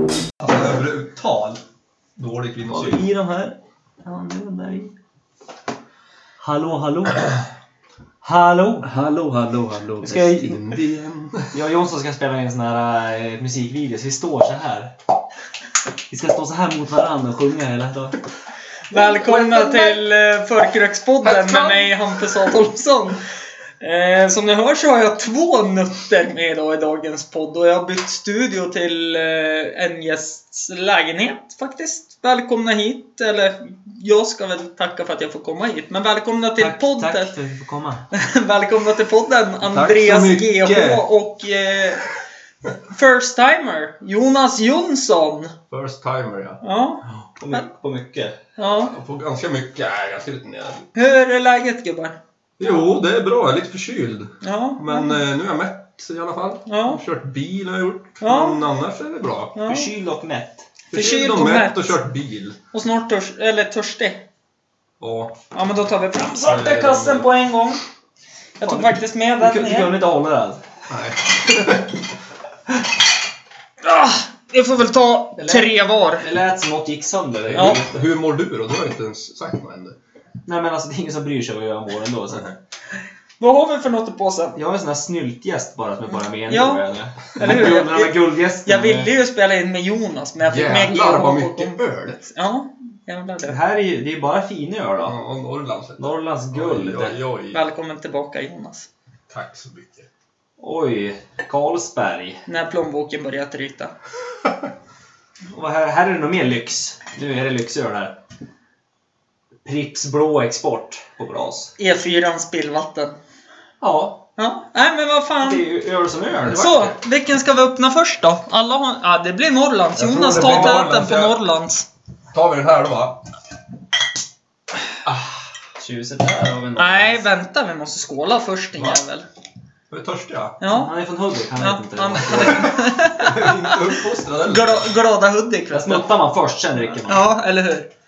Alltså övertal. Dålig Och kvinnosyn. i de här. Ja, det var där i. Hallå, hallå. Hallå! Hallå, hallå, hallå, Ska jag- Västindien. Jag och Jonsson ska spela in en sån här eh, musikvideo, så vi står så här. Vi ska stå så här mot varandra och sjunga hela dagen. Välkomna till eh, Förkrökspodden med mig Hampus Adolfsson. Eh, som ni hör så har jag två nötter med idag i dagens podd och jag har bytt studio till eh, en gästs lägenhet faktiskt. Välkomna hit, eller jag ska väl tacka för att jag får komma hit, men välkomna till Tack, podden. tack för att vi får komma. välkomna till podden så Andreas mycket. GH och eh, First Timer Jonas Jonsson. First timer ja. Ja, På, my- på mycket. ja. Jag får ganska mycket. Nej, ganska lite ner. Hur är läget gubbar? Jo, det är bra. Jag är lite förkyld. Ja, Men eh, nu är jag mätt i alla fall. Ja. Jag har kört bil har jag gjort. Ja. Men annars är det bra. ja. Förkyld och mätt. Förkyld och mätt och kört bil. Och snart törs, eller törstig. Ja. Ja men då tar vi fram Nej, svarta kassen de- på en gång. Jag tog faktiskt med Du, den kun- du kunde ner. inte hålla det alltså. Nej. Ah, jag får väl ta Eller? tre var. Det lät som något gick sönder. Ja. Hur, hur mår du då? Du har inte ens sagt något ännu. Nej men alltså det är ingen som bryr sig vad jag mår ändå. Så. att- Vad har vi för något i påsen? Jag är en sån här snyltgäst bara som är bara med en Ja. gång, eller? Eller hur? Den här guldgästen. Jag ville ju spela in med Jonas men jag fick med Jävlar vad GH på mycket gång. öl! Ja, jävlar Det det. här är ju det är ju bara finöl då. Ja, och Norrland. så- Norrlands guld. Oj, oj, oj. Välkommen tillbaka Jonas. Tack så mycket. Oj, Carlsberg. När plånboken börjar tryta. Och här, här är det nog mer lyx. Nu är det lyxöl här. Pripps blå export på glas. E4 E spillvatten. Ja, Ja, nej men vad det är fan. ju öl som öl. Så, vilken ska vi öppna först då? Alla har... Ja, det blir Norrlands. Jag tror Jonas det tar blir täten Norrlands, på ja. Norrlands. Tar vi den här då va? Tjuset där har vi något. Nej, vänta, vi måste skåla först din Va? jävel. Jag är törstig ja. Ja. Han är från Hudik, han ja vet inte han, det. han är Jag är inte uppfostrad heller. glada, glada Hudik Där vet du. smuttar man först, sen dricker man. Ja, eller hur?